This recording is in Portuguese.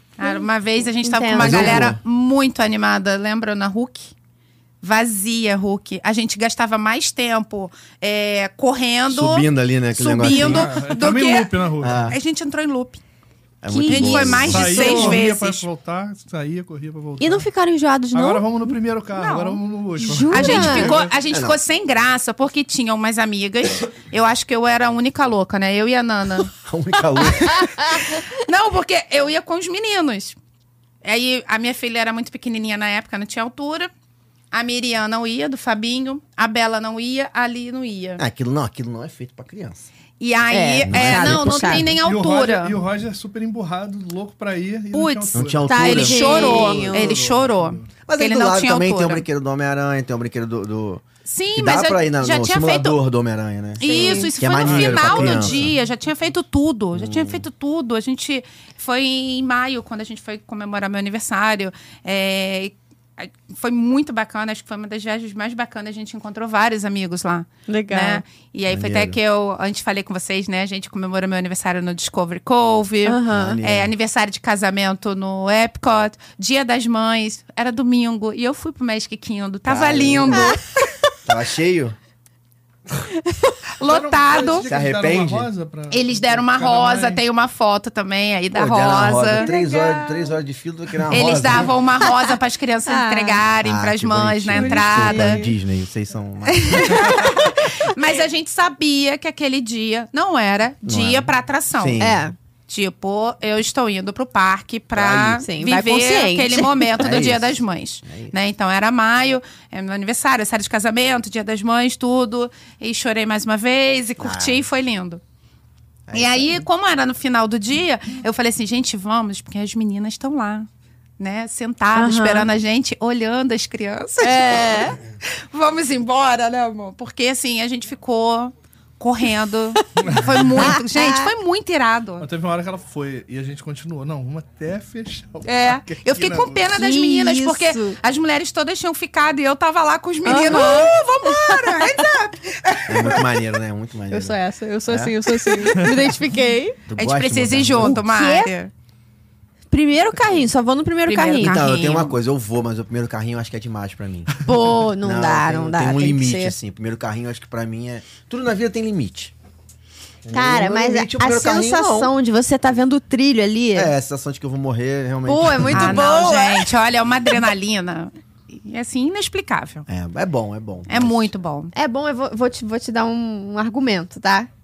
Cara, Ah, uma vez a gente tava Entendo. com uma Mas eu galera muito animada, lembra na Hulk? Vazia, Hulk. A gente gastava mais tempo é, correndo, Subindo ali, né? Aquele Subindo. negocinho. Ah, Do tava em que- loop na rua. Ah, A gente entrou em loop. é Que muito A gente bom, foi né? mais de Saía, seis corria vezes. Pra voltar, saía, corria pra voltar. E não ficaram enjoados, não? Agora vamos no primeiro carro, Não. agora vamos no último. Jura? A gente ficou, a É, gente não. ficou sem graça porque tinham umas amigas. Eu acho que eu era a única louca, né? Eu e a Nana. A única luz. não, porque eu ia com os meninos. Aí a minha filha era muito pequenininha na época, não tinha altura. A Miriam não ia, do Fabinho. A Bela não ia, a Ali não ia. Ah, aquilo, não, aquilo não é feito pra criança. E É, aí, é, puxado, não, não puxado. tem nem E o altura. Roger- E o Roger é super emburrado, louco pra ir. e Puts. Não tinha Tá, altura. ele Tadinho. chorou, ele chorou. Mas aí ele do não lado tinha também altura. tem o brinquedo do Homem-Aranha, tem o brinquedo do. do... Sim, que mas dá eu pra ir na- já no tinha simulador feito do Homem-Aranha, né? Isso, isso Que é foi no maneiro pra final do criança. Hum. dia, já tinha feito tudo, já tinha feito tudo. A gente foi em maio, quando a gente foi comemorar meu aniversário. é, a- foi muito bacana, acho que foi uma das viagens mais bacanas. A gente encontrou vários amigos lá. Legal. né? E aí foi até Maneiro. que eu antes falei com vocês, né? A gente comemorou meu aniversário no Discovery Cove, Ah, Aham. é, aniversário de casamento no Epcot, Dia das Mães, era domingo. E eu fui pro Magic Kingdom, tava Caramba. lindo, Tava cheio? lotado. Se arrepende? Eles deram uma rosa, tem uma foto também aí da Pô, deram uma rosa. rosa. Três horas, três horas de fila do que na rosa. Eles davam uma rosa para as crianças Ah. entregarem Ah, para as que mães na bonitinho. Desculpa, entrada. Disney, vocês são. Mas a gente sabia que aquele dia não era Não dia era. para atração. Sim. É. Tipo, eu estou indo pro parque pra Vai, sim, vai viver consciente. aquele momento do É Dia isso. das Mães. É isso. né? Então era maio, é meu aniversário, série de casamento, Dia das Mães, tudo. E chorei mais uma vez e curti Ah. e foi lindo. É e isso aí, como era no final do dia, eu falei assim, gente, vamos, porque as meninas estão lá. Né, sentado, Aham. esperando a gente, olhando as crianças. É. Vamos embora, né, amor? Porque assim, a gente ficou correndo. foi muito. Gente, foi muito irado. Mas teve uma hora que ela foi e a gente continuou. Não, vamos até fechar o É, parque eu fiquei aqui, com né? pena das Que meninas, isso. porque as mulheres todas tinham ficado e eu tava lá com os meninos. Aham. Uh, vambora! Heads up! É muito maneiro, né? É muito maneiro. Eu sou essa, eu sou É? assim, eu sou assim. Me identifiquei. Tu A gente gosta de precisa ir mudar. junto, O quê? Mário. Primeiro carrinho, só vou no primeiro, Primeiro carrinho. Então, eu tenho uma Carrinho. coisa, eu vou, mas o primeiro carrinho eu acho que é demais pra mim. Pô, não, dá, tem, não dá. Tem um que limite, ser- assim. O primeiro carrinho eu acho que pra mim é. Tudo na vida tem limite. Cara, No mas um limite, o a, a primeiro carrinho, não. sensação de você tá vendo o trilho ali. É, a sensação de que eu vou morrer realmente. Pô, é muito ah, não, boa. gente. Olha, é uma adrenalina. E, assim, inexplicável. É, é bom, é bom. É Mas- muito bom. É bom, eu vou, vou te, vou te dar um, um argumento, tá?